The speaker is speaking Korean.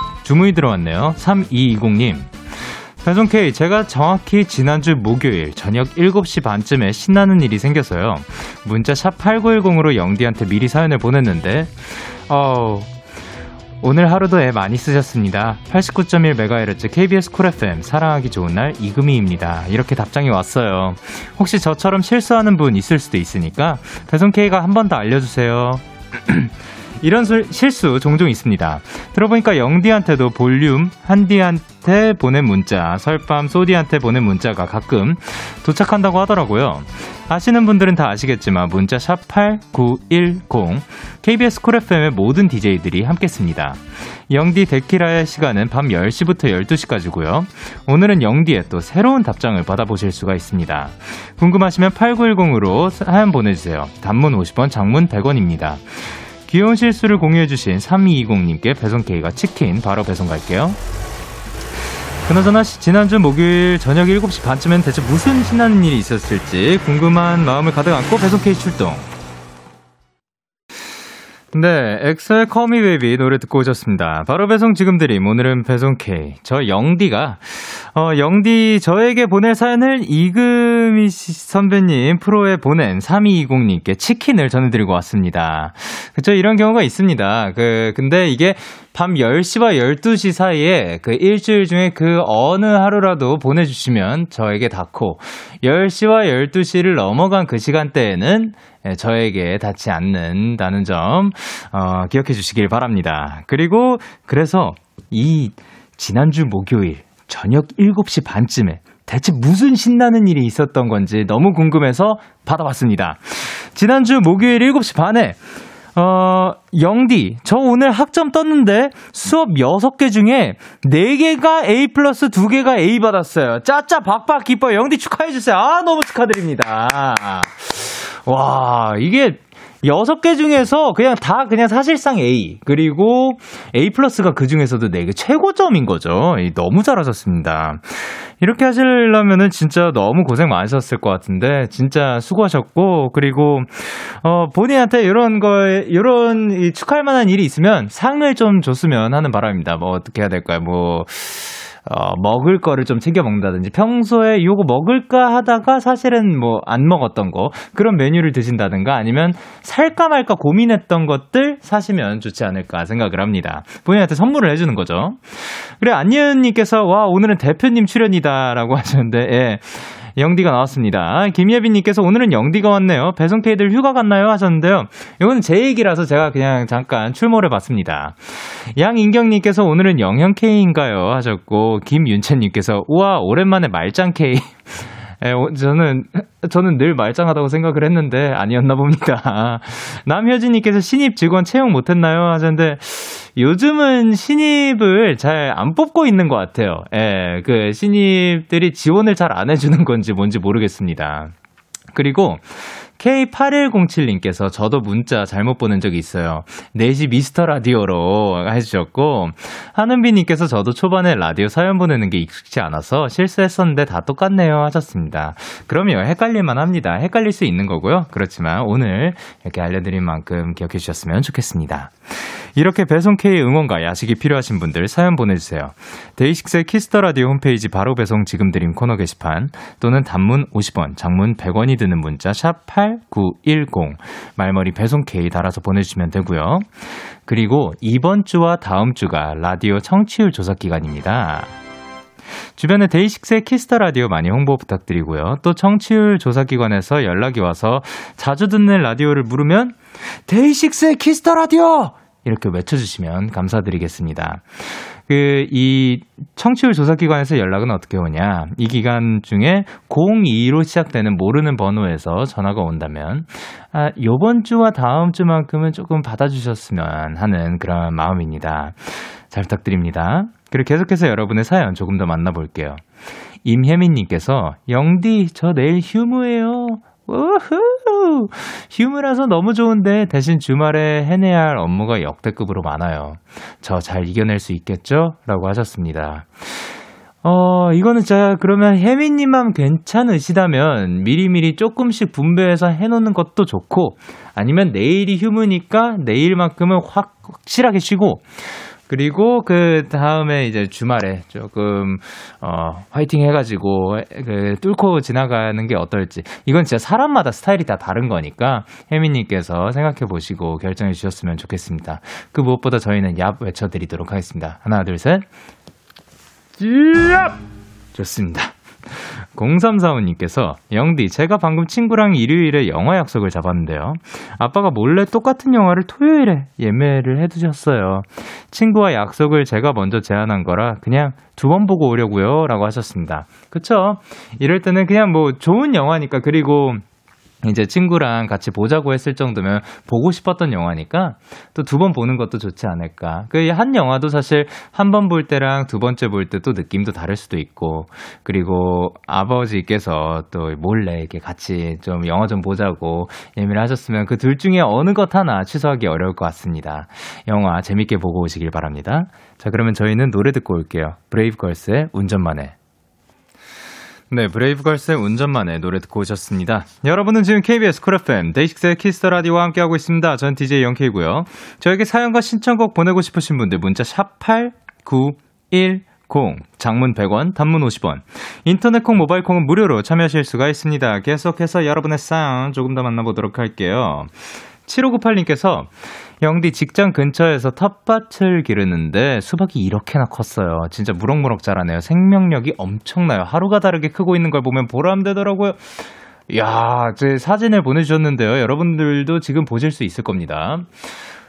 주문이 들어왔네요. 3220님. 배송 K, 제가 정확히 지난주 목요일 저녁 7시 반쯤에 신나는 일이 생겨서요. 문자 샵 8910으로 영디한테 미리 사연을 보냈는데, 어, 오늘 하루도 애 많이 쓰셨습니다. 89.1MHz KBS 쿨 FM 사랑하기 좋은 날 이금희입니다. 이렇게 답장이 왔어요. 혹시 저처럼 실수하는 분 있을 수도 있으니까 배송 K가 한 번 더 알려주세요. 이런 술- 실수 종종 있습니다. 들어보니까 영디한테도 볼륨, 한디한테 보낸 문자, 설밤 소디한테 보낸 문자가 가끔 도착한다고 하더라고요. 아시는 분들은 다 아시겠지만 문자 샵 8910 KBS 쿨 FM의 모든 DJ들이 함께 씁니다. 영디 데키라의 시간은 밤 10시부터 12시까지고요. 오늘은 영디의 또 새로운 답장을 받아보실 수가 있습니다. 궁금하시면 8910으로 사연 보내주세요. 단문 50원, 장문 100원입니다. 귀여운 실수를 공유해주신 3220님께 배송K가 치킨 바로 배송 갈게요. 그나저나 시- 지난주 목요일 저녁 7시 반쯤엔 대체 무슨 신나는 일이 있었을지 궁금한 마음을 가득 안고 배송K 출동. 네, 엑소의 커미 베이비 노래 듣고 오셨습니다. 바로 배송 지금 드림. 오늘은 배송 K. 저 영디가, 어, 영디 저에게 보낼 사연을 이금희 씨- 선배님 프로에 보낸 3220님께 치킨을 전해드리고 왔습니다. 그쵸, 이런 경우가 있습니다. 그, 근데 이게 밤 10시와 12시 사이에 그 일주일 중에 그 어느 하루라도 보내주시면 저에게 닿고 10시와 12시를 넘어간 그 시간대에는 예, 저에게 닿지 않는다는 점 어, 기억해 주시길 바랍니다. 그리고 그래서 이 지난주 목요일 저녁 7시 반쯤에 대체 무슨 신나는 일이 있었던 건지 너무 궁금해서 받아봤습니다. 지난주 목요일 7시 반에 어, 영디, 저 오늘 학점 떴는데 수업 6개 중에 4개가 A 플러스 2개가 A 받았어요. 짜짜 박박 기뻐 영디 축하해주세요. 아, 너무 축하드립니다. 와, 이게 여섯 개 중에서 그냥 다 그냥 사실상 A 그리고 A 플러스가 그 중에서도 네개 최고점인 거죠. 이, 너무 잘하셨습니다. 이렇게 하시려면은 진짜 너무 고생 많으셨을 것 같은데 진짜 수고하셨고 그리고 어 본인한테 이런 거에 이런 이 축하할 만한 일이 있으면 상을 좀 줬으면 하는 바람입니다. 뭐 어떻게 해야 될까요? 뭐 어, 먹을 거를 좀 챙겨 먹는다든지 평소에 요거 먹을까 하다가 사실은 뭐 안 먹었던 거 그런 메뉴를 드신다든가 아니면 살까 말까 고민했던 것들 사시면 좋지 않을까 생각을 합니다. 본인한테 선물을 해주는 거죠. 그래 안예은님께서 와 오늘은 대표님 출연이다라고 하셨는데 예. 영디가 나왔습니다. 김예빈님께서 오늘은 영디가 왔네요. 배송 페이들 휴가 갔나요? 하셨는데요. 이거는 제 얘기라서 제가 그냥 잠깐 출몰해 봤습니다. 양인경님께서 오늘은 영현 K인가요? 하셨고 김윤채님께서 우와 오랜만에 말짱 K. 에, 어, 저는 저는 늘 말짱하다고 생각을 했는데 아니었나 봅니다. 남효진님께서 신입 직원 채용 못했나요? 하셨는데 요즘은 신입을 잘 안 뽑고 있는 것 같아요. 예, 그 신입들이 지원을 잘 안 해주는 건지 뭔지 모르겠습니다. 그리고 K8107님께서 저도 문자 잘못 보낸 적이 있어요. 4시 미스터 라디오로 해주셨고, 하은비님께서 저도 초반에 라디오 사연 보내는 게 익숙지 않아서 실수했었는데 다 똑같네요 하셨습니다. 그럼요, 헷갈릴만 합니다. 헷갈릴 수 있는 거고요. 그렇지만 오늘 이렇게 알려드린 만큼 기억해 주셨으면 좋겠습니다. 이렇게 배송 K의 응원과 야식이 필요하신 분들 사연 보내주세요. 데이식스의 키스터 라디오 홈페이지 바로 배송 지금 드림 코너 게시판 또는 단문 50원, 장문 100원이 드는 문자 샵 #8910 말머리 배송 K 달아서 보내주시면 되고요. 그리고 이번 주와 다음 주가 라디오 청취율 조사 기간입니다. 주변에 데이식스의 키스터 라디오 많이 홍보 부탁드리고요. 또 청취율 조사기관에서 연락이 와서 자주 듣는 라디오를 물으면 데이식스의 키스터 라디오! 이렇게 외쳐주시면 감사드리겠습니다. 그, 이 청취율 조사기관에서 연락은 어떻게 오냐. 이 기간 중에 02로 시작되는 모르는 번호에서 전화가 온다면, 아, 요번 주와 다음 주만큼은 조금 받아주셨으면 하는 그런 마음입니다. 잘 부탁드립니다. 그리고 계속해서 여러분의 사연 조금 더 만나볼게요. 임혜민님께서 영디 저 내일 휴무예요. 우후! 휴무라서 너무 좋은데 대신 주말에 해내야 할 업무가 역대급으로 많아요. 저 잘 이겨낼 수 있겠죠? 라고 하셨습니다. 어, 이거는 자, 그러면 혜민님만 괜찮으시다면 미리미리 조금씩 분배해서 해놓는 것도 좋고 아니면 내일이 휴무니까 내일만큼은 확, 확실하게 쉬고 그리고 그 다음에 이제 주말에 조금 어 화이팅 해가지고 그 뚫고 지나가는 게 어떨지 이건 진짜 사람마다 스타일이 다 다른 거니까 혜민님께서 생각해 보시고 결정해 주셨으면 좋겠습니다. 그 무엇보다 저희는 얍 외쳐드리도록 하겠습니다. 하나 둘 셋. 얍! 좋습니다. 0345님께서 영디 제가 방금 친구랑 일요일에 영화 약속을 잡았는데요. 아빠가 몰래 똑같은 영화를 토요일에 예매를 해두셨어요. 친구와 약속을 제가 먼저 제안한 거라 그냥 두 번 보고 오려고요라고 하셨습니다. 그쵸? 이럴 때는 그냥 뭐 좋은 영화니까 그리고 이제 친구랑 같이 보자고 했을 정도면 보고 싶었던 영화니까 또 두 번 보는 것도 좋지 않을까. 그 한 영화도 사실 한 번 볼 때랑 두 번째 볼 때 또 느낌도 다를 수도 있고 그리고 아버지께서 또 몰래 이렇게 같이 좀 영화 좀 보자고 예민을 하셨으면 그 둘 중에 어느 것 하나 취소하기 어려울 것 같습니다. 영화 재밌게 보고 오시길 바랍니다. 자 그러면 저희는 노래 듣고 올게요. 브레이브걸스의 운전만 해. 네, 브레이브걸스의 운전만의 노래 듣고 오셨습니다. 여러분은 지금 KBS 쿨 FM 데이식스의 키스터 라디오와 함께하고 있습니다. 전 DJ 영케이고요. 저에게 사연과 신청곡 보내고 싶으신 분들 문자 샵 #8910 장문 100원, 단문 50원. 인터넷 콩, 모바일 콩은 무료로 참여하실 수가 있습니다. 계속해서 여러분의 사연 조금 더 만나보도록 할게요. 7598님께서 영디 직장 근처에서 텃밭을 기르는데 수박이 이렇게나 컸어요. 진짜 무럭무럭 자라네요. 생명력이 엄청나요. 하루가 다르게 크고 있는 걸 보면 보람되더라고요. 야, 제 사진을 보내주셨는데요. 여러분들도 지금 보실 수 있을 겁니다.